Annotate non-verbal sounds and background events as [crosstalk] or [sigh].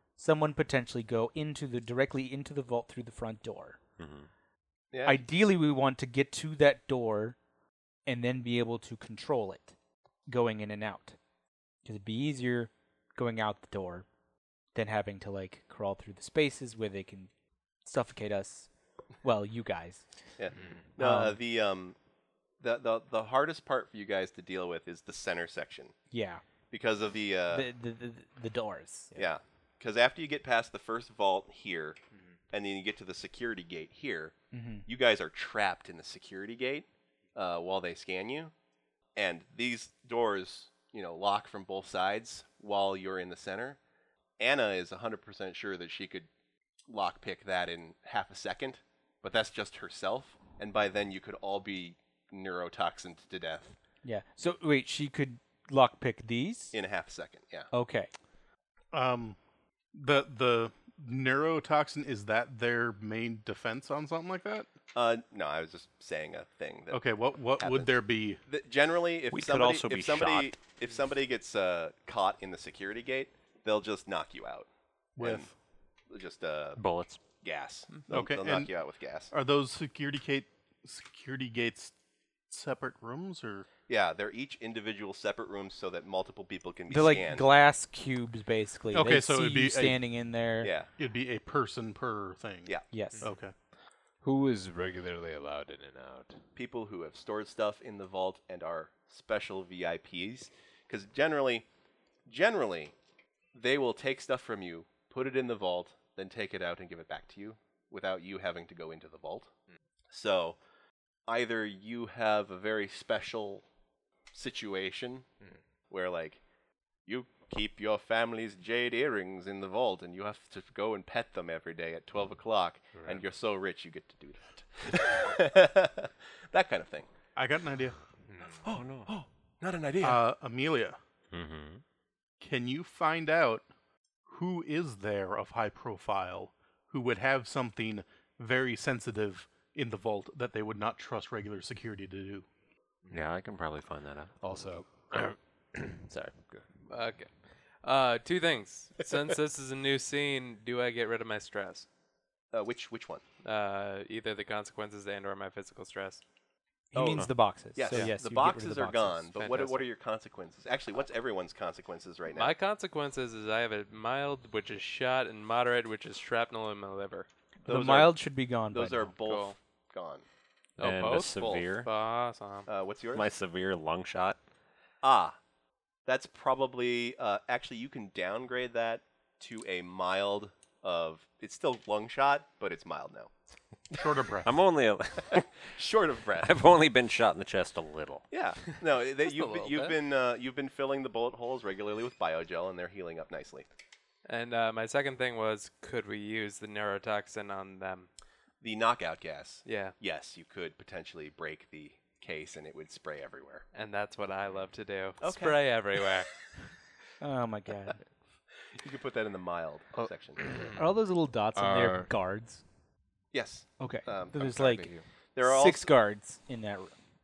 Someone potentially go into the directly into the vault through the front door. Yeah. Ideally, we want to get to that door and then be able to control it going in and out. Because it'd be easier going out the door than having to like crawl through the spaces where they can suffocate us. Well, you guys. Yeah. No, uh, Um, the um, the, the the hardest part for you guys to deal with is the center section Yeah. because of the uh, The, the, the, the doors. yeah. Because after you get past the first vault here, and then you get to the security gate here, Mhm. you guys are trapped in the security gate uh, while they scan you, and these doors, you know, lock from both sides while you're in the center. Anna is 100% sure that she could lockpick that in half a second, but that's just herself, and by then you could all be neurotoxined to death Yeah. So wait, she could lockpick these. in a half second. Yeah. Okay. Um, the the neurotoxin is that their main defense on something like that? Uh, no, I was just saying a thing that Okay, what what Happens. would there be? th- generally if We could somebody also if be somebody shot. if somebody gets uh, caught in the security gate, they'll just knock you out With- and just uh, Bullets. gas. They'll, Mm-hmm. Okay, they'll and- knock you out with gas. Are those security gate security gates separate rooms or? Yeah, they're each individual separate rooms so that multiple people can be They're like scanned. glass cubes, basically. Okay, They so see it'd be you a- standing in there. yeah, It'd be a person per thing. Yeah. Yes. Okay. Who is regularly allowed in and out? people who have stored stuff in the vault and are special VIPs, because generally, generally, they will take stuff from you, put it in the vault, then take it out and give it back to you without you having to go into the vault. So either you have a very special situation where like you keep your family's jade earrings in the vault and you have to go and pet them every day at 12 o'clock and you're so rich you get to do that [laughs] that kind of thing I got an idea. [gasps] Oh no. not an idea Uh, Amelia, Mm-hmm. can you find out who is there of high profile who would have something very sensitive in the vault that they would not trust regular security to do? Yeah, I can probably find that out. Also, sorry. Go. Okay. Uh, two things. Since this is a new scene, do I get rid of my stress? Uh, which which one Uh, either the consequences and/or my physical stress. He Oh. means the boxes. yes, So the yes, you get rid of boxes the are gone but what are, what Fantastic. are your consequences actually what's everyone's consequences right now My consequences is I have a mild, which is shot, and moderate, which is shrapnel in my liver. The Those are- mild should be gone. by those are now. both gone Oh, and a both? severe, Awesome. uh, what's yours my severe lung shot. Ah, that's probably uh, actually you can downgrade that to a mild of it's still lung shot, but it's mild now. Shorter breath. I'm only. [laughs] A, Short of breath. I've only been shot in the chest a little. [laughs] yeah. No, they, a you've been, little you've bit. been uh, you've been filling the bullet holes regularly with biogel, and they're healing up nicely. And uh, my second thing was, could we use the neurotoxin on them? The knockout gas. Yeah, Yes, you could potentially break the case, and it would spray everywhere. and that's what I love to do. Okay. Spray everywhere. Oh my god. [laughs] You could put that in the mild Oh. section. are all those little dots on there Are- guards? yes, Okay. Um, So I'm there's sorry, like there are six also, guards in that room.